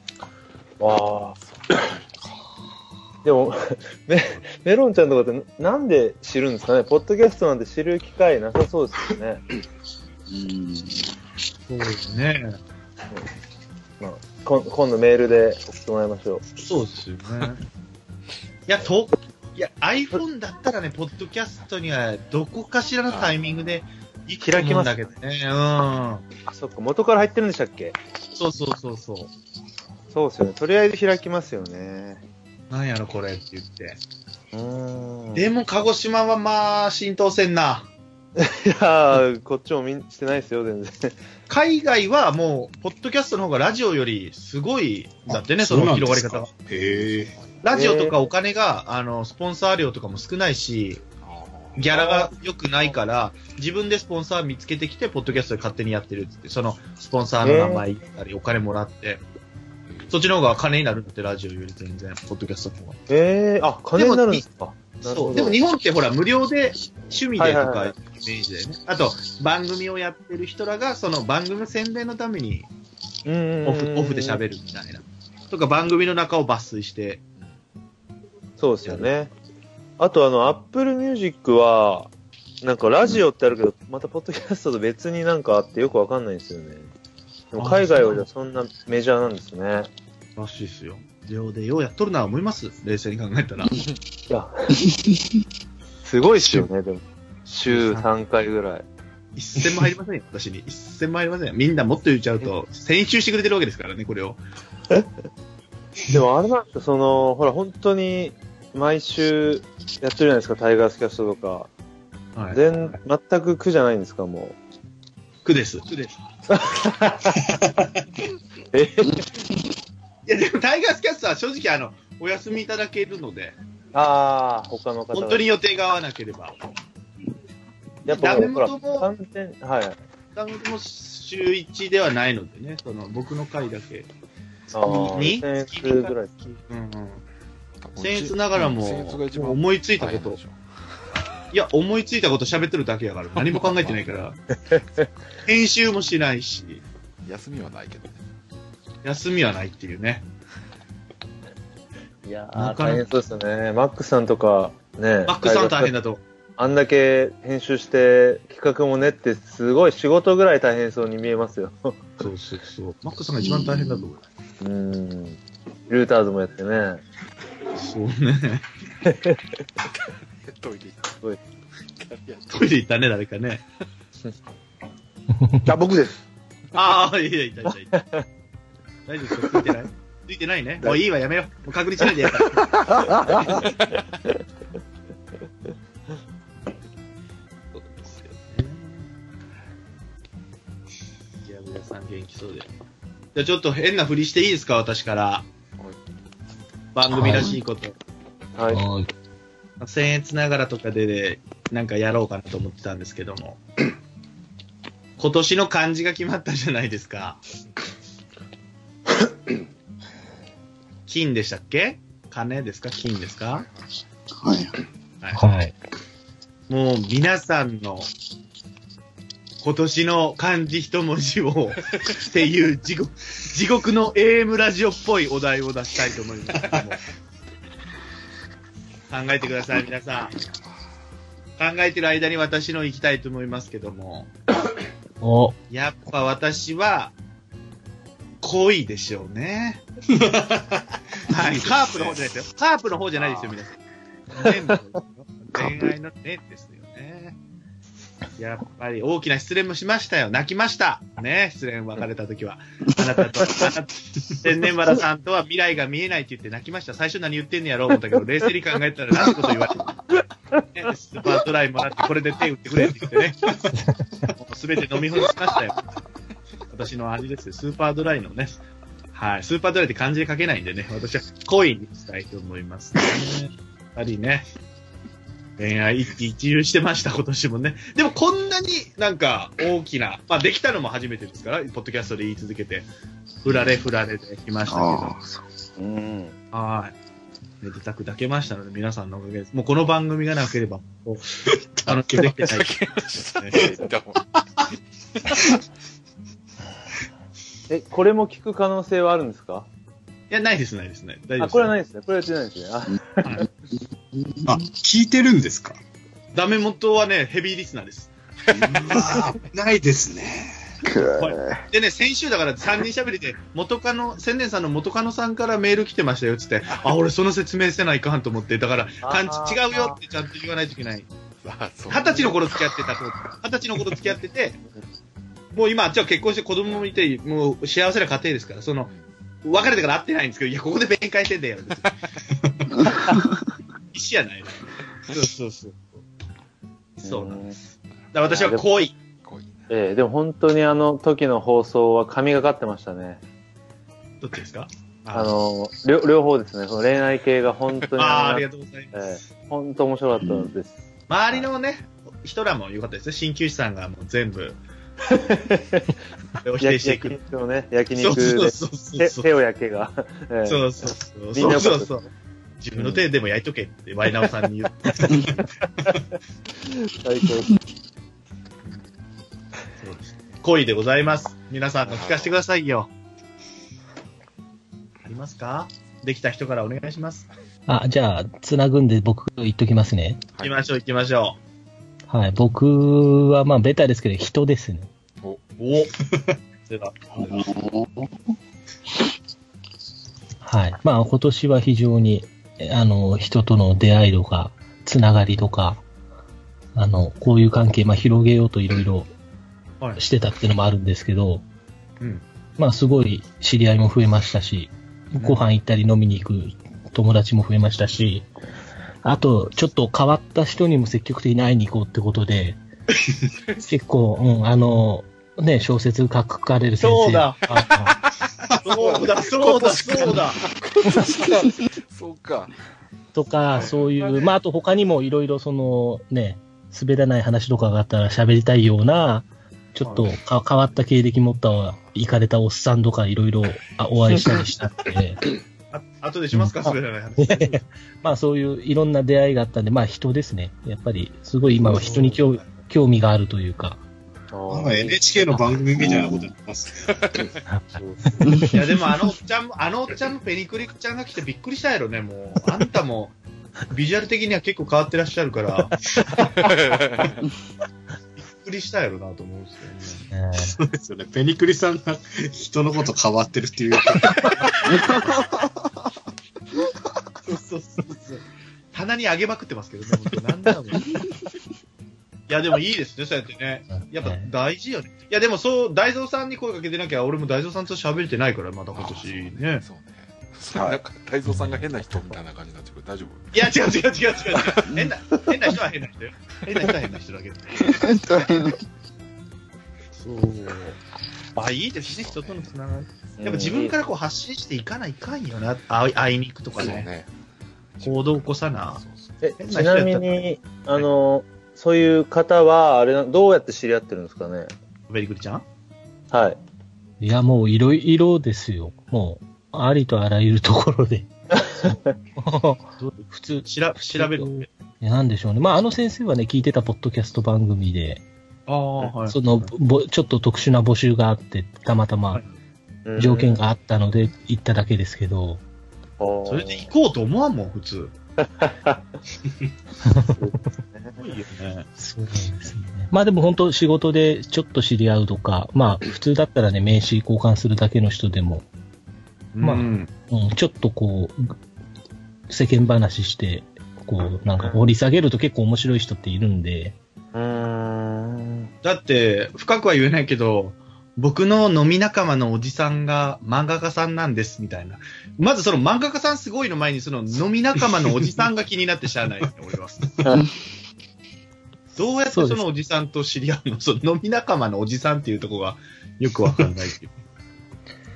わあ。でも、メメロンちゃんとかってなんで知るんですかねポッドキャストなんて知る機会なさそうですよね。そうですね。まあ、こん今度メールで送ってもらいましょう。そうですよね。いや、と、いや、iPhone だったらね、ポッドキャストにはどこかしらのタイミングで行くと思うんだけどね。うん。あ、そっか、元から入ってるんでしたっけそうそうそうそそうですよね。とりあえず開きますよね。う。なんやろこれって言って。うーん。いでも鹿児島はまあ浸透せんな。やー、こっちもみんしてないですよ、全然。海外はもう、ポッドキャストの方がラジオよりすごい、だってね、あそのうなん広がでりすか方は。へえ。ラジオとかお金が、あの、スポンサー料とかも少ないし、ギャラが良くないから、自分でスポンサー見つけてきて、ポッドキャストで勝手にやってるってって、そのスポンサーの名前言ったり、お金もらって、そっちの方が金になるって、ラジオより全然、ポッドキャストの方が。えー、あ、金になるんですか。なるほそう。どでも日本ってほら、無料で、趣味でとはいはいはか、イメージだよね。あと、番組をやってる人らが、その番組宣伝のために、うーんオフオフで喋るみたいな。とか、番組の中を抜粋して。そうですよね。あと、あの、Apple Music は、なんかラジオってあるけど、またポッドキャストと別になんかあってよくわかんないんですよね。でも海外はじゃあそんなメジャーなんですね。らしいですよ。量でようやっとるな思います。冷静に考えたら。いや、すごいっすよね、でも。週3回ぐらい。一銭も入りません よ、私に。一銭も入りませんよ。みんなもっと言っちゃうと、先週してくれてるわけですからね、これを。でもあれなんですよその、ほら、本当に、毎週やってるじゃないですか、タイガースキャストとはか。い。全、全く苦じゃないんですか、も苦です。苦 です。う。 えいや、でもタイガースキャストは正直、あの、お休みいただけるので、ああ、他の方が本当に予定が合わなければ。やっぱもうダメほら、元も完全、はい。ダウンロードも週1ではないのでね、その、僕の回だけ。あーに1000円するぐらい。うんうん。僭越ながらも僭越が一番思いついたこと大変でしょいや、思いついたこと喋ってるだけやから、何も考えてない から。編集もしないし、休みはないけどね。 休みはないっていうね。いやなー、かなか大変そうですよね。マックさんとか、ね。マックさん大変だ。だと。あんだけ編集して、企画も練って、すごい仕事ぐらい大変そうに見えますよ。うそうそうそう。マックさんが一番大変だと思う。ーん。ルーターズもやってね。そうね。トイレトイレトイレ行ったね、誰かね。あ僕です。 ああ、いやいや、いたいたいた。大丈夫ですかついてないついてないね。もういいわ、やめよう。もう確認しないでやった。そうですよねいや、皆さん元気そうで。じゃあちょっと変なふりしていいですか、私から。番組らしいこと。はい。おい僭越ながらとかで、ね、なんかやろうかなと思ってたんですけども今年の漢字が決まったじゃないですか金でしたっけ金ですか金ですかはい。はい。もう皆さんの今年の漢字一文字をっていう地獄地獄の AM ラジオっぽいお題を出したいと思いますけども考えてください、皆さん。考えてる間に私の行きたいと思いますけども、お、やっぱ私は、恋でしょう ね。はい、カープの方じゃないですよ。カープの方じゃないですよ、皆 さん。全部ですよ恋愛の念ですよね。やっぱり大きな失恋もしましたよ。泣きました。ね、失恋別れた時は。あなたと、あなた、天然原さんとは未来が見えないって言って泣きました。最初何言ってんのやろう思ったけど、冷静に考えたら何てこと言われて、ね、スーパートライもらって、これで手打ってくれって言ってね。もうすべて飲み干し ましたよ。私の味ですよ。スーパードライのね。はい。スーパードライって漢字で書けないんでね。私は恋にしたいと思います、ね。やっぱりね。恋愛一喜一憂してました、今年もね。でもこんなになんか大きな、まあできたのも初めてですから、ポッドキャストで言い続けて、振られ振られできましたけどあ。あ、そう。うん。はい。めでたく抱けましたので、皆さんのおかげです。もうこの番組がなければ、もう あの、できてない。でもえ、これも聞く可能性はあるんですかや、ないです、ないです、ない大丈夫あ、これはないい。ですね。これはうちないですね。あ、あ、聞いてるんです かダメ元はね、ヘビーリスナーです。あないですね。くーはいでね、先週だから3人喋りで、元カノ、千年さんの元カノさんからメール来てましたよってって、あ、俺その説明せないかんと思って、だから、あー勘違うよってちゃんと言わないといけない。あ そう二十歳の頃付き合ってたと。二十歳の頃付き合ってて、もう今、あっちは結婚して子供もいて、もう幸せな家庭ですから、その、別れてから会ってないんですけど、いや、ここで弁解してんだ よ。石やないな。そうそうそう。そうなんです。す。だから私は恋。こういうええでも本当にあの時の放送は神がかってましたね。どっちですかあ、の、両両方ですね。その恋愛系が本当に。あーありがとうございます。ええ本当面白かったです。周りのね、人らも良かったですね。鍼灸師さんがもう全部、お否定焼しきていく焼。肉のね、焼そう肉そうでそうそう手そう。手を焼けが。 ええそうそうみんなそう。よかっそうそたうそう。自分の手でも焼いとけって、ワイナオさんに言って。最高です。恋でございます。皆さんも聞かせてくださいよ。ありますかできた人からお願いします。あ、じゃあ、つなぐんで僕言っときますね。行きましょう、行きましょはい。僕は、まあ、ベタですけど、人ですね。う。おそれでははい。まあ、今年は非常に、えあの、人との出会いとか、つながりとか、あの、こういう関係、まあ、広げようといろいろはいしてたっていうのもあるんですけど、うんまあ、すごい知り合いも増えましたし、ご飯行ったり飲みに行く友達も増えましたし、あと、ちょっと変わった人にも積極的に会いに行こうってことで、 結構、うん、あの、ね、小説書かれる先生。そうだ あそうだ、そうだ、そうだ。そうか。とか、そういう、まあ、あと他にもいろいろそのね、滑らない話とかがあったら喋りたいような、ちょっとか変わった経歴持った、行かれたおっさんとかいろいろあお会いしたりしたって、 あ後でしますか、それらの話。まあそういういろんな出会いがあったんで、まあ人ですね。やっぱり、すごい今は人に興興味があるというか、なんか NHK の番組みたいなことやってますね。いや、でもあのおっちゃんも、あのおっちゃんもペニクリクちゃんが来てびっくりしたやろね、もう。あんたも、ビジュアル的には結構変わってらっしゃるから、びっくりしたやろなと思うんですけどね。えーそうですよね。ペニクリさんが人のこと変わってるっていうか。そうそうそうそう。棚に上げまくってますけどね、本当なんだろう。いや、でもいいですね、そうやってね。 やっぱ大事よね。いや、でもそう、大蔵さんに声かけてなきゃ、俺も大蔵さんと喋れてないから、まだ今年ね。そうね。それなんか、太蔵さんが変な人みたいな感じになっちゃうけど、大丈夫いや、違う違う違う違う違う。変な、変な人は変な人よ。変な人は変な人だけど。大変そう。あ、いいですね、人とのつながうり。んやっぱ自分からこう発信していかないかんよな。あ会いに行くとかそうね。ね。行動起こさな。そうそうえ変なち人やなったみに、あの、そういう方は、あれな、どうやって知り合ってるんですかねベリクリちゃんはい。いや、もういろいろですよ。もう、ありとあらゆるとこ ろで。 普通、しら調べる。いやなんでしょうね。まあ、あの先生はね、聞いてたポッドキャスト番組で、ああ、はい。その、ぼちょっと特殊な募集があって、たまたはまういん条件。があったので行っただけですけど、そそれで行こうと思わんもん、普通。すごいよね。そうなんですね。まあでも本当仕事でちょっと知り合うとか、まあ普通だったらね、名刺交換するだけの人でも、まあうんうん、ちょっとこう、世間話して、こう、なんか掘り下げると結構面白い人っているんで、うーん。だって、深くは言えないけど、僕の飲み仲間のおじさんが漫画家さんなんです、みたいな。まずその漫画家さんすごいの前に、その飲み仲間のおじさんが気になってしゃあないよね、俺は。どうやってそのおじさんと知り合うのその飲み仲間のおじさんっていうとこがよくわかんないっていう。